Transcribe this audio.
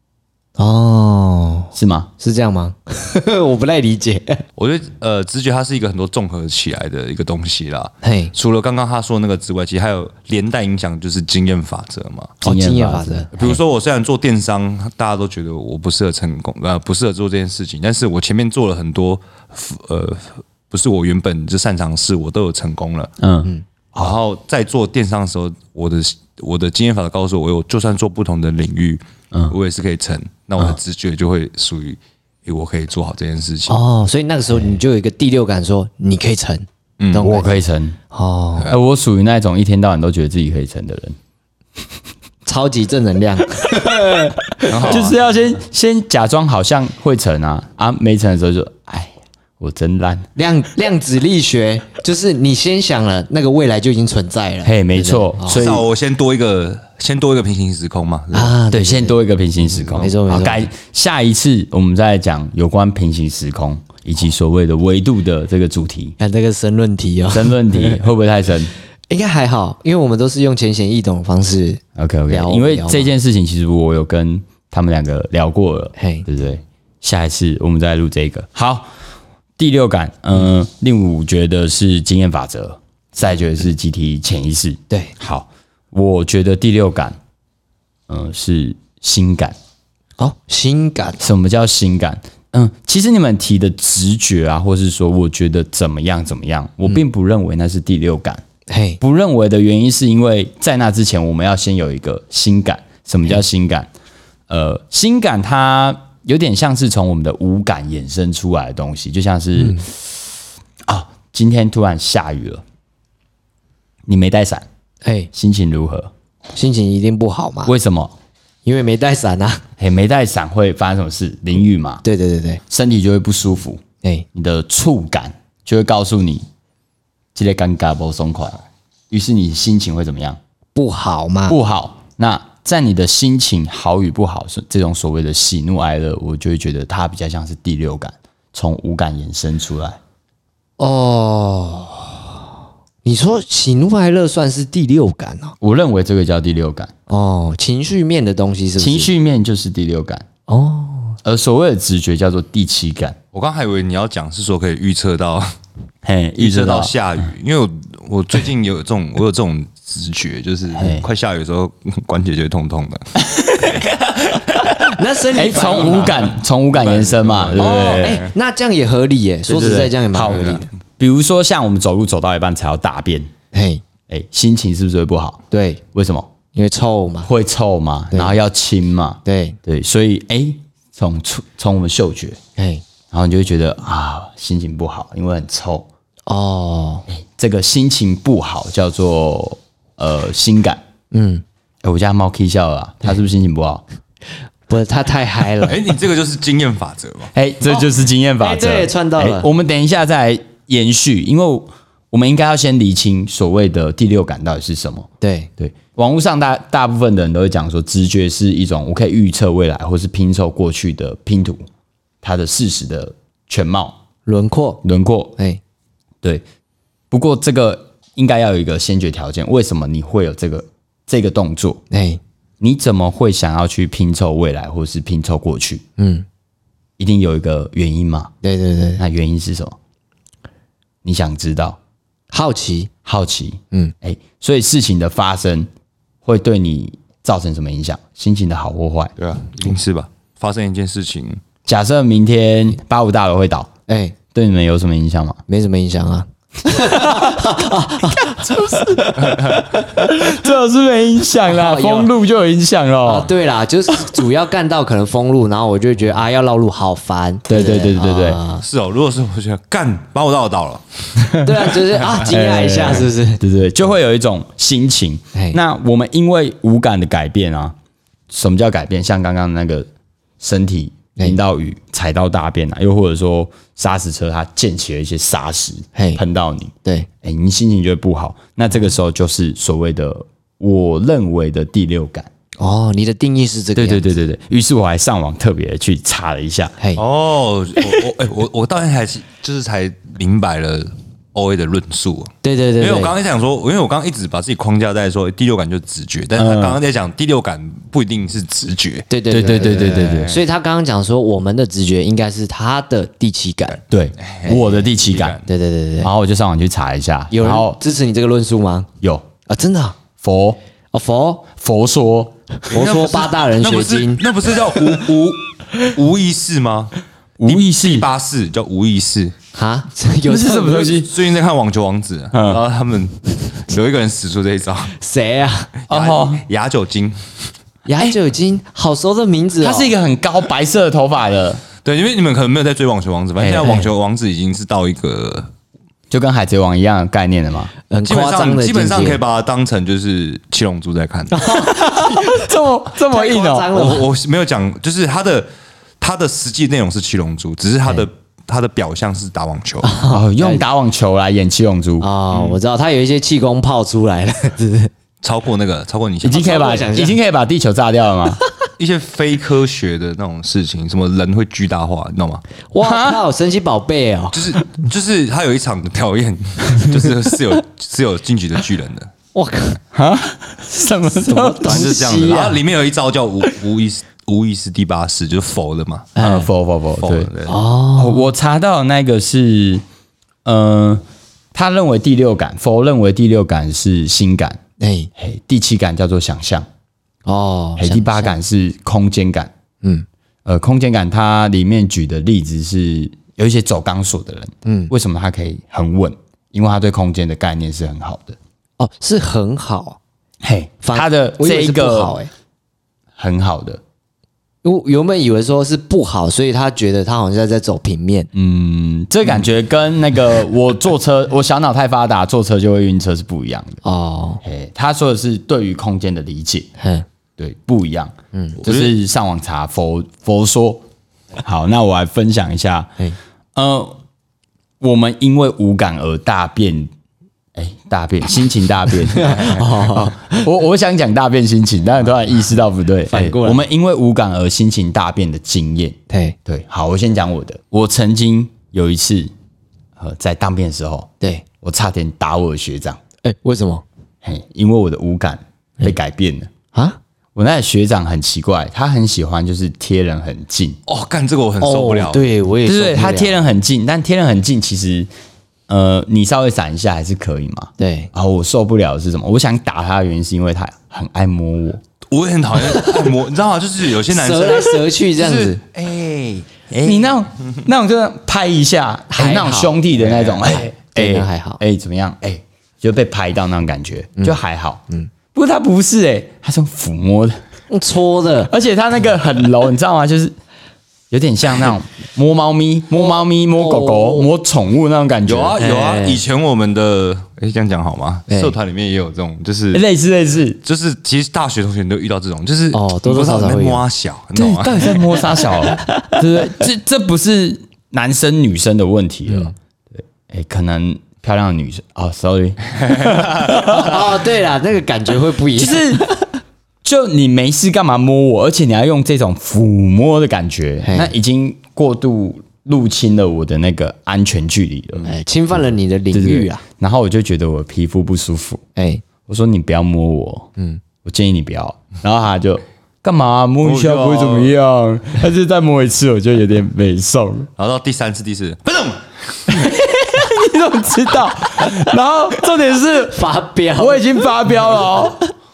哦，是吗？是这样吗？ 我不太理解。我觉得呃，直觉它是一个很多综合起来的一个东西啦。嘿，除了刚刚他说那个之外，其实还有连带影响，就是经验法则嘛。哦，经验法法则则，比如说，我虽然做电商，大家都觉得我不适合成功，呃，不适合做这件事情，但是我前面做了很多，呃，不是我原本就擅长的事，我都有成功了。嗯，然后在做电商的时候，我的我的经验法则告诉我，我就算做不同的领域，我也是可以成。那我的直觉就会属于，诶我可以做好这件事情。哦，所以那个时候你就有一个第六感，说你可以成，嗯，我可以成。哦，哎，我属于那种一天到晚都觉得自己可以成的人。超级正能量， 就是要先先假装好像会成啊啊，没成的时候就哎，我真烂。量量子力学就是你先想了，那个未来就已经存在了，嘿，没错，所至以少我先多一个，先多一个平行时空嘛。对不对啊，对，先多一个平行时空，没错没错好改下一次我们再讲有关平行时空以及所谓的维度的这个主 题看这个申论题哦，争论题，会不会太 深应该还好，因为我们都是用浅显易懂的方式， ？OK OK，聊因为聊嘛这件事情其实我有跟他们两个聊过了，嘿对不对？下一次我们再录这个。好，第六感，嗯、令武觉得是经验法则，再觉得是集体潜意识，对，好，我觉得第六感，嗯、是心感。哦，心感，什么叫心感？嗯，其实你们提的直觉啊，或是说我觉得怎么样怎么样，我并不认为那是第六感。嘿，不认为的原因是因为在那之前，我们要先有一个心感。什么叫心感？呃，心感它有点像是从我们的五感衍生出来的东西，就像是、啊，今天突然下雨了，你没带伞，嘿，心情如何？心情一定不好嘛，为什么？因为没带伞啊，嘿，没带伞会发生什么事？淋雨嘛，对对对对，身体就会不舒服，嘿，你的触感就会告诉你，这类尴尬不松快，于是你心情会怎么样？不好嘛，不好。那在你的心情好与不好，是这种所谓的喜怒哀乐，我就会觉得它比较像是第六感，从五感衍生出来。哦，你说喜怒哀乐算是第六感哦，我认为这个叫第六感，哦，情绪面的东西是不是？情绪面就是第六感，哦，而所谓的直觉叫做第七感。我刚还以为你要讲是说可以预测到嘿，预测到下雨，嗯因为我我最近有这种我有这种直觉，就是快下雨的时候关节就会痛痛的。 那生哎，理反应从五感从五感延伸嘛，对不哦，对？哎，那这样也合理耶，说实在这样也蛮好合理的，比如说像我们走路走到一半才要大便，嘿，哎，心情是不是会不好？对，为什么？因为臭嘛，会臭嘛，然后要亲嘛，对，对，所以哎，从触从我们嗅觉，哎，然后你就会觉得啊，心情不好，因为很臭。哦，这个心情不好叫做呃心感。嗯，哎，我家猫 K 笑了啊，它是不是心情不好？不是他太嗨了，哎，你这个就是经验法则嘛？哎，这就是经验法则，哦哎对串到了哎我们等一下再来延续，因为我们应该要先厘清所谓的第六感到底是什么。对，对，网络上大大部分的人都会讲说，直觉是一种我可以预测未来或是拼凑过去的拼图，它的事实的全貌轮廓，轮廓。哎，对，不过这个应该要有一个先决条件，为什么你会有这个这个动作？哎，你怎么会想要去拼凑未来或是拼凑过去？嗯，一定有一个原因嘛？对对对，那原因是什么？你想知道？好奇，好奇，嗯，哎、所以事情的发生会对你造成什么影响？心情的好或坏？对啊，一定是吧？发生一件事情，假设明天八五大楼会倒，哎，对你们有什么影响吗？没什么影响啊，这是没影响啦，封路就 有影哦响啊，咯。对啦，就是主要干道可能封路，然后我就会觉得啊，要绕路好烦，对对对对对啊是哦。如果是我觉得干把我绕倒了，对啊，就是啊，惊讶一 哎下，是不是？对对对，就会有一种心情哎。那我们因为五感的改变啊，什么叫改变？像刚刚那个身体淋到雨、踩到大便啊，又或者说砂石车它溅起了一些砂石嘿喷到你，对，哎、你心情就会不好。那这个时候就是所谓的我认为的第六感。哦，你的定义是这个，对对，对对对。于是我还上网特别去查了一下，嘿，哦，我我哎、我我到现在还是就是才明白了 O A 的论述、啊。对对对，因为我对刚刚想说，因为我刚刚一直把自己框架在说第六感就是直觉，但是嗯他刚刚在讲第六感不一定是直觉，对对对对对对对对所以他刚刚讲说，我们的直觉应该是他的第七感。对我的第七感。对对对对，然后我就上网去查一下，有然后人支持你这个论述吗？有啊，真的啊，佛哦佛佛说，佛那不说是八大人那学不是经，那不是叫无无无意识吗？无意识第八识叫无意识。 啊，有这是什么东西嗯最近在看《网球王子》，然后他们 有一个人使出这一招，谁啊？哦牙，牙酒精。牙酒精，好熟的名字哦。哎他是一个很高白色的头发的，对，因为你们可能没有在追《网球王子》，反正现在《哎网球王子》已经是到一个就跟海贼王一样的概念的嘛。很基本夸张上的境界，基本上可以把它当成就是七龙珠在看。 这么这么硬太夸哦，张了吧我我没有讲，就是他的他的实际内容是七龙珠，只是他的他的表象是打网球。哦，用打网球来演七龙珠，哦，我知道他有一些气功炮出来了， 是不是？超过那个，超过你已想经可以我把想一下已经可以把地球炸掉了 吗？一些非科学的那种事情，什么人会巨大化，你知道吗？哇，那有神奇宝贝哦，就是就是他有一场表演， 就是是有是有进击的巨人的，我靠，什么什么反正就是这样的。东西啊然后里面有一招叫无无意识无意识第八式，就是佛的嘛，嗯，否否否，佛对的。对哦，我查到的那个是，嗯，他认为第六感，佛认为第六感是心感，哎，嘿，第七感叫做想象，哦，嘿，第八感是空间感，嗯，呃，空间感它里面举的例子是有一些走钢索的人，嗯，为什么他可以很稳？因为他对空间的概念是很好的，哦是很好，嘿，反他的我以这为一是不好个哎。很好的，我原本以为说是不好，所以他觉得他好像在在走平面。嗯，这感觉跟那个 嗯我坐车，我小脑太发达，坐车就会晕车是不一样的。哦，诶，他说的是对于空间的理解，哼，对，不一样。嗯，就是上网查佛佛说。好，那我来分享一下嘿。呃，我们因为无感而大变，哎、大变心情大 变。哦 我我想讲大变心情，但是突然意识到不对。 哎反过来诶我们因为无感而心情大变的经验。对对，好，我先讲我的。我曾经有一次，呃，在当兵的时候，对，我差点打我的学长。哎，为什么嘿，因为我的五感被改变了。啊？我那个学长很奇怪，他很喜欢就是贴人很近，哦，干这个我很受不了。哦对我也对受对不了对，他贴人很近，但贴人很近其实，呃，你稍微闪一下还是可以嘛。对然后我受不了的是什么？我想打他的原因是因为他很爱摸我，我也很讨厌 按摩，你知道吗？就是有些男生折来折去这就样是子，哎、你那种那种就是拍一下，还好那种兄弟的那种，哎对哎那还好哎怎么样？哎，就被拍到那种感觉，就还好。嗯，不过他不是哎，他是用抚摸的。用搓的 而且他那个很柔，你知道吗？就是有点像那种摸猫咪、摸猫咪、摸狗狗、摸宠物那种感觉，哦有啊欸有啊，哎以前我们的哎这样讲好吗？哎社团里面也有这种，就是类似类似。就是其实大学同学都遇到这种，就是哦多多少少会有你不知道你在摸小，你对懂，吗？啊到底在摸啥小了？ 对不对？这这不是男生女生的问题嗯了。对，哎，可能漂亮的女生哦，sorry，哦，对了，那个感觉会不一样，就是就你没事干嘛摸我？而且你要用这种抚摸的感觉，嘿那已经过度入侵了我的那个安全距离了。哎，侵犯了你的领对域对啊，，然后我就觉得我皮肤不舒服，哎，我说你不要摸我，嗯，我建议你不要。 然后他就干嘛、摸一哦下摸不会一下怎么样，但是再摸一次我就有点没送。 然后到第三次、第四次，不懂，你怎么知道？ 然后重点是发飙，我已经发飙了、哦，